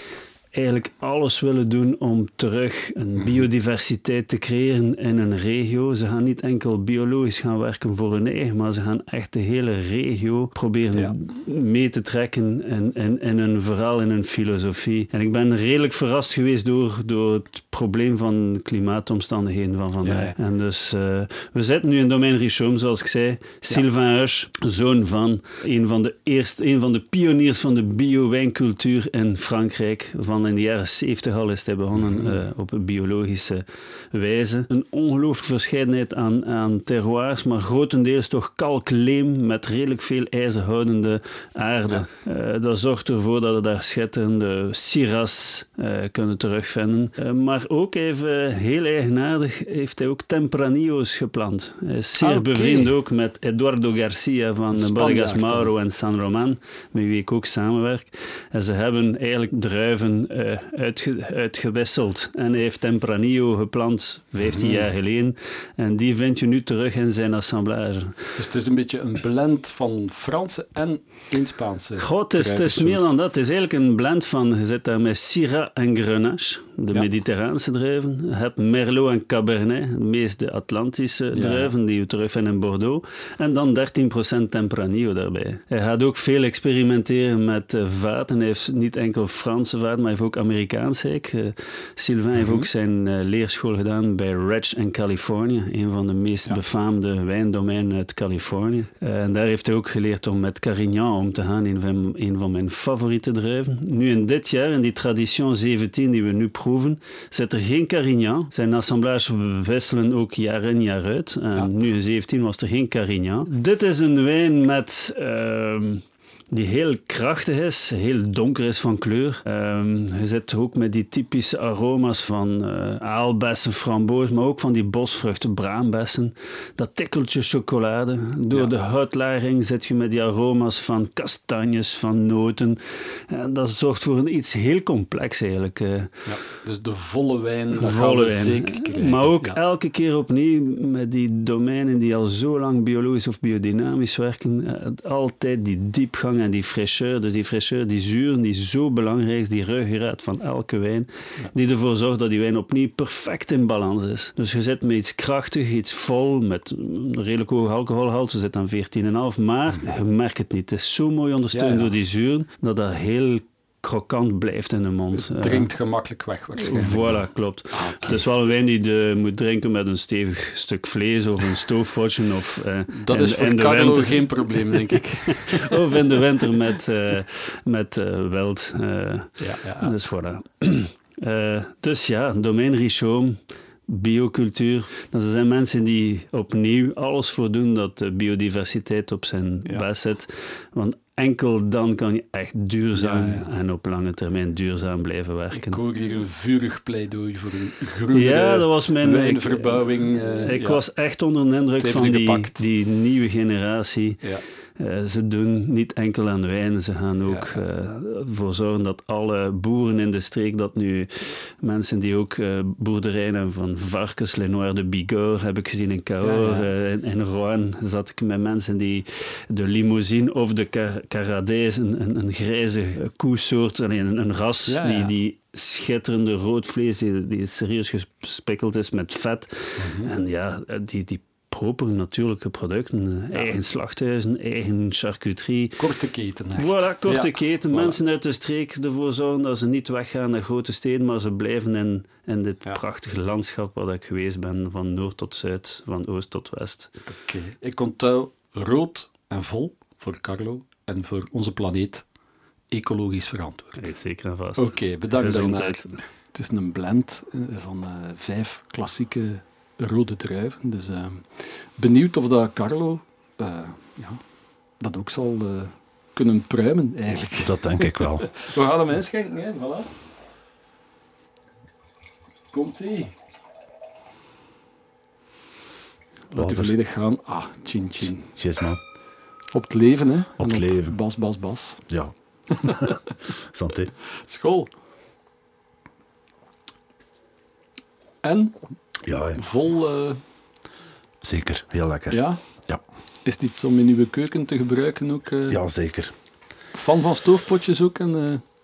eigenlijk alles willen doen om terug een biodiversiteit te creëren in een regio. Ze gaan niet enkel biologisch gaan werken voor hun eigen, maar ze gaan echt de hele regio proberen Ja. mee te trekken in, in, in hun verhaal, in hun filosofie. En ik ben redelijk verrast geweest door, door het probleem van klimaatomstandigheden van vandaag. Ja, ja. En dus eh, we zitten nu in domein Richomme, zoals ik zei. Sylvain Husch, zoon van een van de, eerst, een van de pioniers van de bio-wijncultuur in Frankrijk. Van in de jaren 70 al is hij begonnen Mhm. eh, op een biologische wijze. Een ongelooflijke verscheidenheid aan, aan terroirs, maar grotendeels toch kalkleem met redelijk veel ijzerhoudende aarde. Eh, dat zorgt ervoor dat we daar schitterende siras eh, kunnen terugvinden. Eh, maar ook even eh, heel eigenaardig heeft hij ook Tempranillo's geplant. Hij is zeer Ah, oké. bevriend ook met Eduardo Garcia van eh, Spanjaard Bodegas dan. Mauro en San Roman, met wie ik ook samenwerk. En ze hebben eigenlijk druiven eh, uitge- uitgewisseld. En hij heeft Tempranillo geplant 15 jaar geleden. En die vind je nu terug in zijn assemblage. Dus het is een beetje een blend van Franse en in Spaanse. God, het is, het is meer dan dat. Het is eigenlijk een blend van, je zit daar met Syrah en Grenache, de Ja. Mediterraanse druiven. Je hebt Merlot en Cabernet, de meest de Atlantische Ja. druiven, die je terugvindt in Bordeaux. En dan 13% Tempranillo daarbij. Hij gaat ook veel experimenteren met eh, vaten. Hij heeft niet enkel Franse vaten, maar hij heeft ook Amerikaans hek. Eh, Sylvain heeft ook zijn eh, leerschool gedaan bij Ranch in Californië, een van de meest Ja. befaamde wijndomeinen uit Californië. Eh, en daar heeft hij ook geleerd om met Carignan om te gaan, een van, een van mijn favoriete druiven. Nu in dit jaar, in die Tradition 17 die we nu groeven, zit er geen Carignan. Zijn assemblages wisselen ook jaar in jaar uit. En nu in 17 was er geen Carignan. Dit is een wijn met... ehm, die heel krachtig is, heel donker is van kleur. Ehm je zit ook met die typische aroma's van eh, aalbessen, framboos, maar ook van die bosvruchten, braambessen. Dat tikkeltje chocolade. Door de huidlaring zit je met die aroma's van kastanjes, van noten. En dat zorgt voor een iets heel complex eigenlijk. eh Ja, dus de volle wijn gaan we volle in. zeker krijgen. Maar ook Ja. elke keer opnieuw met die domeinen die al zo lang biologisch of biodynamisch werken. eh, Altijd die diepgang en die fraîcheur. Dus die fraîcheur, die zuur, die zo belangrijk is. Die ruggengraat van elke wijn. Die ervoor zorgt dat die wijn opnieuw perfect in balans is. Dus je zit met iets krachtig, iets vol, met een redelijk hoog alcoholgehalte. Ze zit aan 14,5. Maar je merkt het niet. Het is zo mooi ondersteund Ja, ja. door die zuren, dat dat heel krokant blijft in de mond. Het Eh, drinkt gemakkelijk weg waarschijnlijk. Voilà, klopt. Ah, Het is wel een wijn die je moet drinken met een stevig stuk vlees of een stoofpotje. Of, eh, Dat in- is voor in de Carlo winter- geen probleem, denk ik. Of in de winter met, eh met eh, wild. eh. ja, ja. Dus voilà. Eh, dus ja, domein Richoom, biocultuur. Dat zijn mensen die opnieuw alles voor doen dat de biodiversiteit op zijn Ja. best zit. Want enkel dan kan je echt duurzaam Ja, ja. en op lange termijn duurzaam blijven werken. Ik hoor hier een vurig pleidooi voor een groenere Ja, dat was mijn... ik- wijnverbouwing. eh, Ik ja. was echt onder de indruk Het heeft van u die, gepakt. die nieuwe generatie. Ja. Eh, ze doen niet enkel aan wijn, ze gaan ook Ja. eh, voor zorgen dat alle boeren in de streek, dat nu mensen die ook eh, boerderijen van varkens, Lenoir de Bigorre heb ik gezien in Cahors, Ja, ja. eh, in, in Rouen zat ik met mensen die de limousine of de car Caradees, een, een, een grijze koesoort, alleen een, een ras, Ja, die, ja. die schitterende rood vlees die, die serieus gespikkeld is met vet. Mhm. En ja, die, die proper natuurlijke producten, eigen slachthuizen, eigen charcuterie. Korte keten, echt. Voilà, korte Ja. keten. Voilà. Mensen uit de streek ervoor zorgen dat ze niet weggaan naar grote steden, maar ze blijven in, in dit Ja. prachtige landschap waar ik geweest ben, van noord tot zuid, van oost tot west. Oké. Ik onthoud rood en vol voor Carlo en voor onze planeet ecologisch verantwoord. Dat is Zeker en vast. Oké, bedankt Gezondheid. daarna. Het is een blend eh, van eh, vijf klassieke rode druiven. Dus eh, benieuwd of dat Carlo eh, ja, dat ook zal eh, kunnen pruimen eigenlijk. Dat denk ik wel. We gaan hem inschenken, hè. Voilà. Komt-ie. Laat u Walter. volledig gaan. Ah, chin chin. Cheers, man. Op het leven, hè. En het leven. Bas, bas, bas. Ja. Santé. School. En Ja, hè. vol, eh, zeker. Heel lekker. Ja, ja. ja. Is dit iets om in uw keuken te gebruiken ook? eh? zeker. Fan van stoofpotjes ook? En, eh,